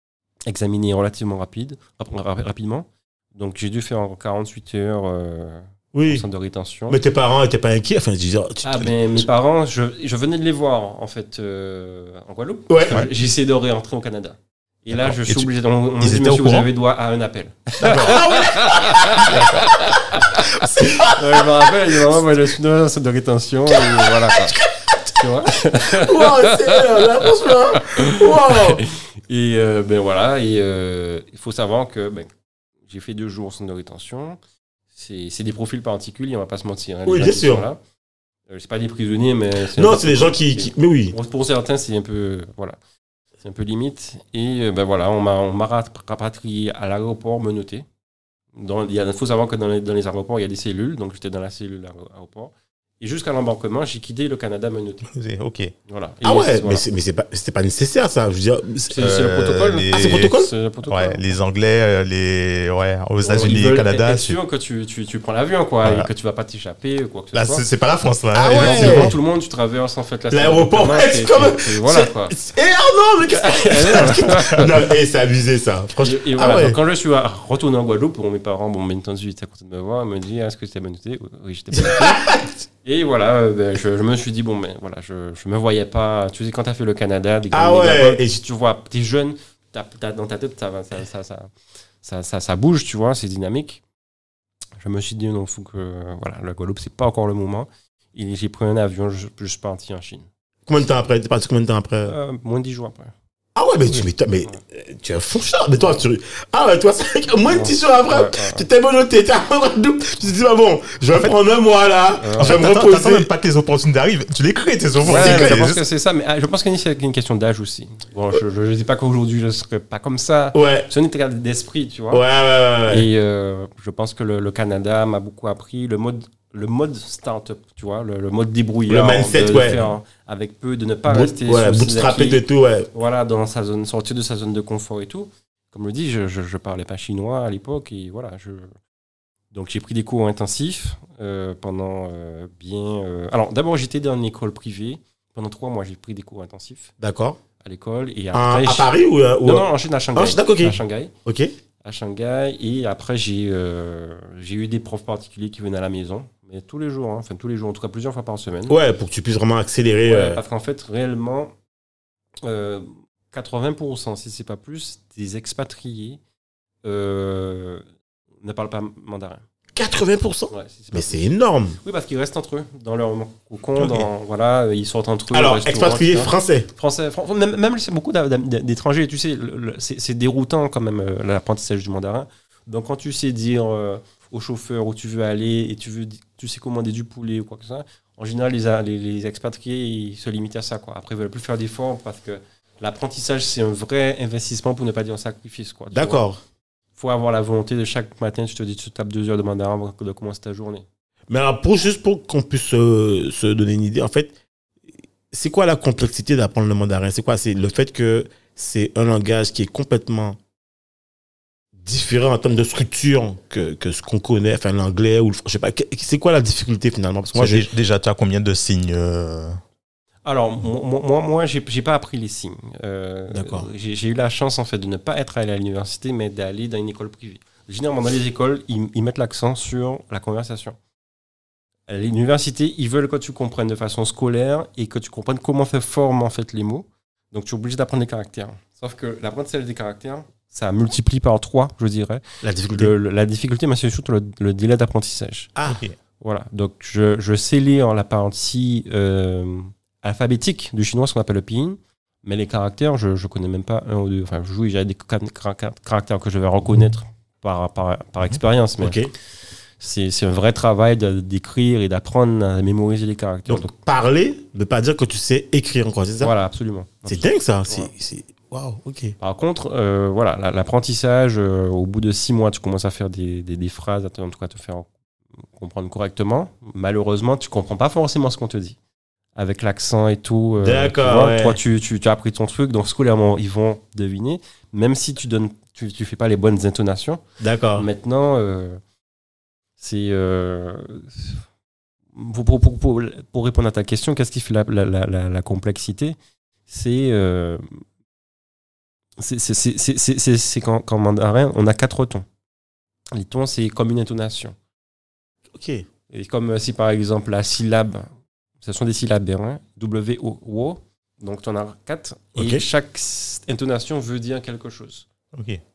examiné relativement rapide, rap- rap- rapidement. Donc j'ai dû faire en 48 heures euh, au Oui. centre de rétention. Mais tes parents étaient pas inquiets. Enfin, je veux dire, tu- ah, mais mes parents, je, je venais de les voir en fait euh, en Guadeloupe. Ouais. J'ai- J'ai essayé de réentrer au Canada. Et là, D'accord. je Et suis tu- obligé de. on- on ils dit, étaient au monsieur, vous courant avez droit à un appel. Ah D'accord. Ouais, je me rappelle, il y a vraiment, moi, je suis dans un centre de rétention. Et voilà quoi. Tu vois Waouh, c'est là, franchement. Waouh. Et euh, ben voilà, et euh, il faut savoir que ben, j'ai fait deux jours sans de rétention. C'est c'est des profils particuliers, on va pas se mentir. hein, les Oui, gens bien qui sûr. sont là. Euh, c'est pas des prisonniers, mais c'est un Non, peu- c'est les gens qui, qui- Mais oui. pour, pour certains, c'est un peu voilà, c'est un peu limite. Et euh, ben voilà, on m'a on m'a rat- rapatrié à l'aéroport menotté. Dans, il y a- faut savoir que dans les, dans les aéroports, il y a des cellules, donc j'étais dans la cellule aéro- aéroport. Et jusqu'à l'embarquement, j'ai quitté le Canada menotté. Ok. Voilà. Et Ah ouais, voilà. mais c'est- mais c'est pas, c'était pas nécessaire ça. Je veux dire, c'est- C'est- c'est le Euh, protocole. hein. les- Ah, c'est le protocole C'est le protocole. Ouais, les Anglais, euh, les ouais, aux Bon, ils États-Unis, veulent au être Canada, c'est sûr que tu, tu, tu prends l'avion, quoi, Voilà. et que tu vas pas t'échapper ou quoi que ce là, soit. c'est c'est pas la France là. Ah hein, ouais. Alors, tu effectivement. vois tout le monde, tu traverses en fait la L'aéroport, salle de c'est commun, comme- t'es- t'es- Voilà, quoi. c'est- Eh Arnaud, mais qu'est-ce que- Non, eh, c'est abusé ça. Franchement. Et, et ah voilà, ouais. donc, quand je suis à- retourné en Guadeloupe, bon, mes parents, bon, bien entendu, ils étaient contents de me voir, ils me disent, est-ce que c'était bonne idée Oui, j'étais bonne Et voilà, euh, ben, je, je me suis dit, bon, ben voilà, je, je me voyais pas. Tu sais, quand t'as fait le Canada, des Ah grandes ouais, mégapoles, et tu- tu vois, t'es jeune, t'as- t'as- dans ta tête, ça, va- ça, ça, ça, ça, ça- ça bouge, tu vois, c'est dynamique. Je me suis dit, non, faut que, voilà, la Guadeloupe, c'est pas encore le moment. Et j'ai pris un avion, je, je suis parti en Chine. Combien de temps après T'es parti combien de temps après Euh, moins de 10 jours après. Ah ouais, mais tu, mais, toi- mais euh, tu es un fonchard. Mais toi, tu. Ah ouais, toi, c'est moins de Ouais. 10 jours après. Ouais, ouais. Tu t'es menotté, t'es à Guadeloupe. Tu te dis, bah bon, je vais prendre un mois là. Ouais. Je vais me T'attends t'attends reposer. même pas que les opportunités arrivent. Tu les crées, tes Ouais, mais opportunités. je pense que c'est ça, mais ah, je pense qu'il y a une question d'âge aussi. Bon, je, je, je dis pas qu'aujourd'hui je serais pas comme ça. Ouais. C'est un état d'esprit, tu Ouais, ouais, vois. ouais. ouais. Et euh, je pense que le, le Canada m'a beaucoup appris le mode, le mode start-up, tu vois, le, le mode débrouillard. Le mindset, de- de ouais. faire avec peu, de ne pas Boot- rester ouais, sur ses bootstrapper acquis, et tout, ouais. Voilà, dans sa zone, sortir de sa zone de confort et tout. Comme je dis, je, je, je parlais pas chinois à l'époque et voilà, je. Donc j'ai pris des cours intensifs euh, pendant euh, bien. euh, Alors d'abord j'étais dans une école privée pendant trois mois j'ai pris des cours intensifs D'accord. à l'école et À, après Ah, à j'ai- Paris ou, euh, ou- non, non, en Chine à Shanghai Ah, je- d'accord, ok. à Shanghai Ok. à Shanghai et après j'ai euh, j'ai eu des profs particuliers qui venaient à la maison mais tous les jours hein. enfin tous les jours en tout cas plusieurs fois par semaine Ouais, pour que tu puisses vraiment accélérer. Ouais, euh, parce qu'en fait réellement euh, 80% si c'est pas plus des expatriés euh, ne parlent pas mandarin 80% Ouais, si c'est pas Mais plus. c'est énorme. oui parce qu'ils restent entre eux dans leur cocon Ok. dans- voilà ils sortent entre eux au Alors, restaurant, expatrié etc. français. Français, Fran- même, même c'est beaucoup d'a- d'a- d'étrangers, tu sais, le- le- c'est c'est déroutant quand même euh, l'apprentissage du mandarin. Donc quand tu sais dire euh, au chauffeur où tu veux aller et tu veux, di- tu sais commander du poulet ou quoi que ce soit, en général les, a- les, les expatriés ils se limitent à ça quoi. Après ils veulent plus faire d'efforts parce que l'apprentissage c'est un vrai investissement pour ne pas dire un sacrifice quoi. tu vois. D'accord. Faut avoir la volonté de chaque matin, tu te dis tu tapes deux heures de mandarin avant de commencer ta journée. Mais alors, pour, juste pour qu'on puisse euh, se donner une idée, en fait, c'est quoi la complexité d'apprendre le mandarin C'est quoi C'est le fait que c'est un langage qui est complètement différent en termes de structure que, que ce qu'on connaît, enfin l'anglais ou le fr- je sais pas. que- C'est quoi la difficulté finalement Parce que moi, Moi, je, j'ai- déjà, tu as combien de signes euh, Alors, mo- mo- moi, moi j'ai j'ai pas appris les signes. Euh, D'accord. J'ai j'ai eu la chance, en fait, de ne pas être allé à l'université, mais d'aller dans une école privée. Généralement, dans les écoles, ils, ils mettent l'accent sur la conversation. À l'université, ils veulent que tu comprennes de façon scolaire et que tu comprennes comment se forment, en fait, les mots. Donc, tu es obligé d'apprendre les caractères. Sauf que l'apprentissage des caractères, ça multiplie par trois, je dirais, La difficulté. le- le- la difficulté, mais c'est surtout le- le délai d'apprentissage. Ah, Voilà, donc je, je sais lire la partie euh, alphabétique du chinois, ce qu'on appelle le pinyin, mais les caractères, je ne connais même pas un ou deux. Enfin, je joue, j'ai des ca- ca- ca- caractères que je vais reconnaître par, par, par expérience, mais Mhm. Ok. c'est c'est un vrai travail de- d'écrire et d'apprendre à mémoriser les caractères. Donc, parler ne veut pas dire que tu sais écrire encore, c'est ça voilà, absolument. C'est dingue ça. C'est- Ouais. c'est- Waouh, ok. Par contre, euh, voilà, la- l'apprentissage, euh, au bout de six mois, tu commences à faire des, des- des phrases, à te- en tout cas te faire comprendre correctement. Malheureusement, tu comprends pas forcément ce qu'on te dit. Avec l'accent et tout. euh, D'accord, tu vois, ouais. Toi, tu, tu- tu as appris ton truc, donc scolairement, ils vont deviner. Même si tu donnes, tu, tu fais pas les bonnes intonations. D'accord. Maintenant, euh, c'est. euh, pour, pour- pour- pour- pour répondre à ta question, qu'est-ce qui fait la, la- la- la- la complexité C'est. euh, c'est- c'est- c'est- c'est- c'est c'est- c'est qu'en qu'en mandarin, on a quatre tons. Les tons, c'est comme une intonation. Ok. Et comme euh, si, par exemple, la syllabe, ce sont des syllabaires, hein, W, O, wo, donc tu en as quatre, Ok. et chaque s- intonation veut dire quelque chose. ok.